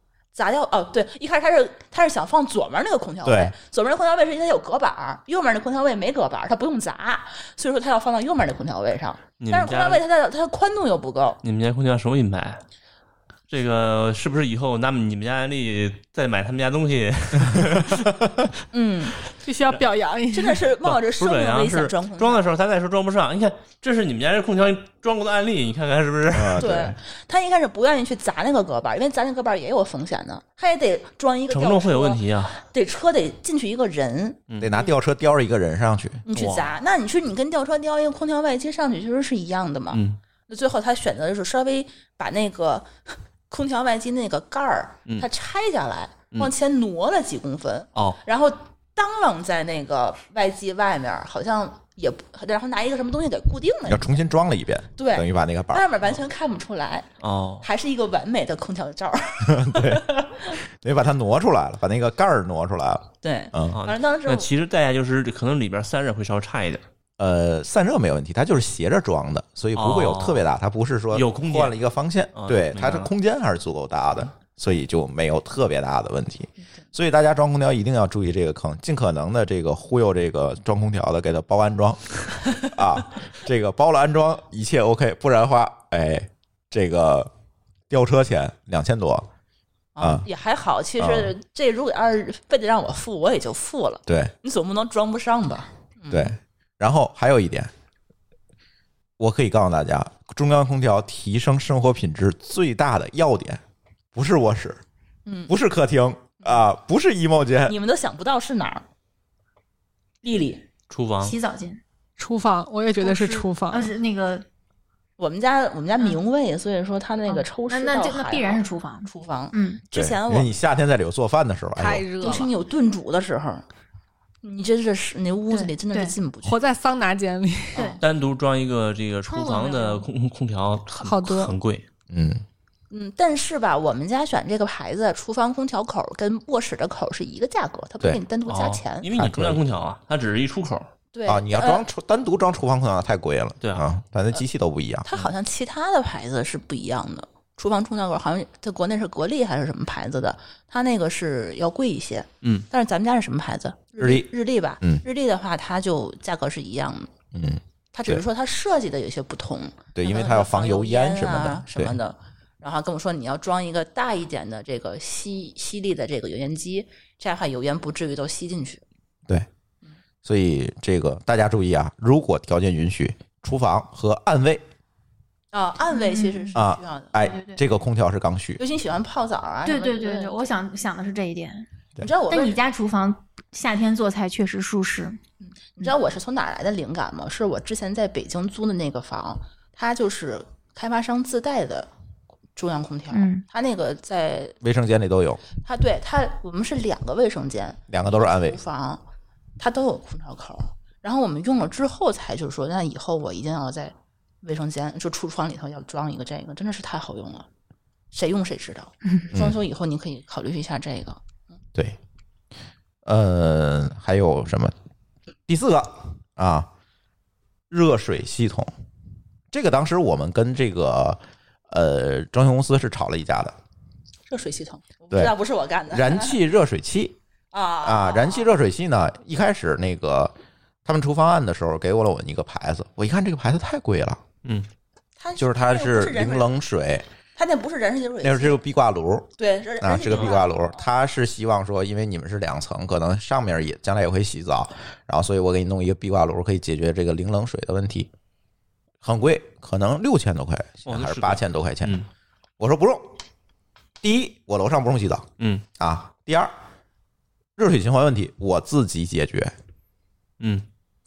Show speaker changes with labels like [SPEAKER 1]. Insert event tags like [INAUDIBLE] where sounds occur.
[SPEAKER 1] 砸掉哦，对，一开始他是他是想放左面那个空调位
[SPEAKER 2] 对，
[SPEAKER 1] 左面那空调位是因为它有隔板儿，右面那空调位没隔板儿，它不用砸，所以说他要放到右面那空调位上，
[SPEAKER 3] 你
[SPEAKER 1] 但
[SPEAKER 3] 们
[SPEAKER 1] 是空调位
[SPEAKER 3] 家
[SPEAKER 1] 它的它的宽度又不够，
[SPEAKER 3] 你们家空调什么品牌？这个是不是以后拿你们家案例再买他们家东西？ [LAUGHS]
[SPEAKER 1] 嗯，
[SPEAKER 4] 必须要表扬一下
[SPEAKER 1] 真。的是冒着
[SPEAKER 3] 不
[SPEAKER 1] 生
[SPEAKER 3] 是表
[SPEAKER 1] 命
[SPEAKER 3] 扬，
[SPEAKER 1] 危
[SPEAKER 3] 是
[SPEAKER 1] 险装空
[SPEAKER 3] 装
[SPEAKER 1] 调。
[SPEAKER 3] 的时候他再说装不上。你看，这是你们家这空调装过的案例，你看看是不
[SPEAKER 1] [LAUGHS]
[SPEAKER 3] 是？
[SPEAKER 2] 啊，
[SPEAKER 1] 对，他一开始不愿意去砸那个隔板儿，因为砸那隔板儿也有风险的，他也得装一个
[SPEAKER 3] 承
[SPEAKER 1] 吊
[SPEAKER 3] 重会有
[SPEAKER 1] 车
[SPEAKER 3] 问题啊！
[SPEAKER 1] 得车得进去一个人，
[SPEAKER 2] 得拿吊车吊着一个人上去，
[SPEAKER 1] 你去砸，那你去你跟吊车吊一个空调外接上去，其实是一样的嘛。
[SPEAKER 3] 嗯
[SPEAKER 1] 那最后他选择的是稍微把那个 [LAUGHS] 空调外机那个盖儿，
[SPEAKER 3] 嗯
[SPEAKER 1] 它拆下来，
[SPEAKER 2] 嗯
[SPEAKER 1] 往前挪了几公分，
[SPEAKER 3] 哦，
[SPEAKER 1] 然后当啷在那个外机外面，好像也不，然后拿一个什么东西给固定了
[SPEAKER 2] 要，重新装了一遍，
[SPEAKER 1] 对
[SPEAKER 2] 等于把那个板儿
[SPEAKER 1] 外面完全看不出来，
[SPEAKER 3] 哦，
[SPEAKER 1] 还是一个完美的空调
[SPEAKER 2] [LAUGHS]
[SPEAKER 1] 罩儿。
[SPEAKER 2] 等于把它挪出来了，把那个盖儿挪出来了，
[SPEAKER 1] 对，
[SPEAKER 2] 嗯，
[SPEAKER 3] 哦
[SPEAKER 1] 反正当时
[SPEAKER 3] 那
[SPEAKER 1] 我
[SPEAKER 3] 其实代价就是可能里边散热会稍微差一点。
[SPEAKER 2] 呃，散热没有问题，它就是斜着装的，所以不会有特别大，它不是说
[SPEAKER 3] 哦有空间
[SPEAKER 2] 换了一个方向
[SPEAKER 3] 啊，
[SPEAKER 2] 对
[SPEAKER 3] 明，白
[SPEAKER 2] 它
[SPEAKER 3] 了嗯
[SPEAKER 2] 的空间还是足够大的，所以就没有特别大的问题。所以大家装空调一定要注意这个坑，尽可能的这个忽悠这个装空调的给它包安
[SPEAKER 3] [LAUGHS]
[SPEAKER 2] 装啊，这个包了安装一切 OK，不然花哎这个吊车钱两千多，
[SPEAKER 1] 啊
[SPEAKER 2] 啊
[SPEAKER 1] 也还好，其实
[SPEAKER 2] 啊
[SPEAKER 1] 这如果要是非得让我付，我也就付了，
[SPEAKER 2] 对，
[SPEAKER 1] 你总不能装不上吧？
[SPEAKER 2] 对，然后还有一点，我可以告诉大家，中央空调提升生活品质最大的要点，不是卧室，
[SPEAKER 1] 嗯
[SPEAKER 2] 不是客厅啊，不是衣帽间，
[SPEAKER 1] [LAUGHS] 你们都想不到是哪儿。丽
[SPEAKER 5] 嗯
[SPEAKER 1] 丽，
[SPEAKER 3] 厨
[SPEAKER 1] 啊
[SPEAKER 3] 房
[SPEAKER 5] 洗澡间，
[SPEAKER 4] 厨房，我也觉得是
[SPEAKER 5] 抽湿
[SPEAKER 4] 厨
[SPEAKER 5] 呃
[SPEAKER 4] 房。
[SPEAKER 5] 是那个
[SPEAKER 1] 我们家我们家明卫，所以说他那个
[SPEAKER 5] 嗯
[SPEAKER 1] 抽
[SPEAKER 5] 那
[SPEAKER 1] 湿
[SPEAKER 5] 那
[SPEAKER 1] 倒
[SPEAKER 5] 就
[SPEAKER 1] 还
[SPEAKER 5] 那
[SPEAKER 1] 好
[SPEAKER 5] 必然是厨房。
[SPEAKER 1] 厨房。
[SPEAKER 5] 嗯，
[SPEAKER 2] 对
[SPEAKER 1] 之前
[SPEAKER 2] 因为
[SPEAKER 1] 我
[SPEAKER 2] 你夏天在里头做饭的时候，哎
[SPEAKER 4] 太
[SPEAKER 2] 呦，
[SPEAKER 4] 热
[SPEAKER 1] 尤其
[SPEAKER 4] 了，
[SPEAKER 1] 你有炖煮的时候，你真是是你屋子里
[SPEAKER 4] 对
[SPEAKER 1] 真的
[SPEAKER 4] 对
[SPEAKER 1] 是进不去。
[SPEAKER 4] 活在桑拿间里，
[SPEAKER 1] 对，
[SPEAKER 3] 单独装一个这个厨
[SPEAKER 1] 窗户
[SPEAKER 3] 房
[SPEAKER 1] 没
[SPEAKER 3] 的
[SPEAKER 1] 有
[SPEAKER 3] 空空调很
[SPEAKER 4] 好多
[SPEAKER 3] 很贵，
[SPEAKER 2] 嗯，
[SPEAKER 1] 嗯，但是吧，我们家选这个牌子，厨房空调口跟卧室的口是一个价格，它不
[SPEAKER 2] 对
[SPEAKER 1] 给你单独加钱
[SPEAKER 3] 哦。因为你中央空调啊，它只是一出口，
[SPEAKER 1] 对
[SPEAKER 2] 啊，你要
[SPEAKER 1] 呃
[SPEAKER 2] 装厨单独装厨房空调太贵了，
[SPEAKER 3] 对啊
[SPEAKER 2] 啊，咱的机器都不一样，
[SPEAKER 1] 它好像其他的牌子是不一样的。厨房空调口好像在国内是格力还是什么牌子的，它那个是要贵一些。
[SPEAKER 3] 嗯，
[SPEAKER 1] 但是咱们家是什么牌子？
[SPEAKER 2] 日立
[SPEAKER 1] 日立吧。
[SPEAKER 2] 嗯
[SPEAKER 1] 日立的话，它就价格是一样的，
[SPEAKER 2] 嗯，
[SPEAKER 1] 它只是
[SPEAKER 2] 对
[SPEAKER 1] 说它设计的有些不同。
[SPEAKER 2] 对，
[SPEAKER 1] 可
[SPEAKER 2] 因为
[SPEAKER 1] 能
[SPEAKER 2] 它要
[SPEAKER 1] 防
[SPEAKER 2] 防油
[SPEAKER 1] 烟
[SPEAKER 2] 烟什么的
[SPEAKER 1] 啊，什
[SPEAKER 2] 对
[SPEAKER 1] 么的。然后还跟我说你要装一个大一点的这个吸吸力的这个油烟机，这样的话油烟不至于都吸进去。
[SPEAKER 2] 对，所以这个大家注意啊，如果条件允许，厨房和暗卫，
[SPEAKER 1] 啊，暗卫其实是需
[SPEAKER 2] 啊
[SPEAKER 1] 要的，
[SPEAKER 2] 哎
[SPEAKER 5] 对对，
[SPEAKER 2] 这个空调是刚需，
[SPEAKER 1] 尤其你喜欢泡澡啊。
[SPEAKER 5] 对
[SPEAKER 1] 什么
[SPEAKER 5] 对
[SPEAKER 1] 的
[SPEAKER 5] 对对，我想想的是这一点。
[SPEAKER 1] 你知道我为
[SPEAKER 5] 但你家厨房夏天做菜确实舒适，
[SPEAKER 1] 你知道我是从哪儿来的灵感吗？是我之前在北京租的那个房，它就是开发商自带的中央空调。
[SPEAKER 5] 嗯，
[SPEAKER 1] 它那个在
[SPEAKER 2] 卫生间里都有，
[SPEAKER 1] 它对它我们是两个卫生间，
[SPEAKER 2] 两个都是暗卫
[SPEAKER 1] 厨，房，它都有空调口。然后我们用了之后才就是说，那以后我一定要在卫生间就厨房里头要装一个这个，真的是太好用了。谁用谁知道。
[SPEAKER 2] 嗯
[SPEAKER 1] 装修以后你可以考虑一下这个。
[SPEAKER 2] 对，呃，还有什么？第四个啊，热水系统，这个当时我们跟这个呃装修公司是吵了一架的，
[SPEAKER 1] 热水系统，我不
[SPEAKER 2] 对
[SPEAKER 1] 知道不是我干的。
[SPEAKER 2] 燃气热水器。
[SPEAKER 1] [LAUGHS] 啊
[SPEAKER 2] 啊，燃气热水器呢，一开始那个他们出方案的时候给我了我一个牌子，我一看这个牌子太贵了，
[SPEAKER 3] 嗯，
[SPEAKER 1] 它
[SPEAKER 2] 就是它
[SPEAKER 1] 那个不
[SPEAKER 2] 是
[SPEAKER 1] 燃
[SPEAKER 2] 零
[SPEAKER 1] 水
[SPEAKER 2] 冷水，
[SPEAKER 1] 它那不是燃气热水器，
[SPEAKER 2] 那是这个壁挂炉
[SPEAKER 1] 对是
[SPEAKER 2] 啊，是
[SPEAKER 1] 燃气
[SPEAKER 2] 个
[SPEAKER 1] 热
[SPEAKER 2] 壁
[SPEAKER 1] 水
[SPEAKER 2] 挂
[SPEAKER 1] 器
[SPEAKER 2] 炉，它是希望说，因为你们是两层，可能上面也将来也会洗澡，然后所以我给你弄一个壁挂炉，可以解决这个零冷水的问题，很贵，可能六千多块
[SPEAKER 3] 哦
[SPEAKER 2] 钱
[SPEAKER 3] 那
[SPEAKER 2] 还
[SPEAKER 3] 是
[SPEAKER 2] 是八千多块钱，
[SPEAKER 3] 嗯
[SPEAKER 2] 我说不用，第一，我楼上不用洗澡，
[SPEAKER 3] 嗯
[SPEAKER 2] 啊，第二，热水循环问题我自己解决，
[SPEAKER 3] 嗯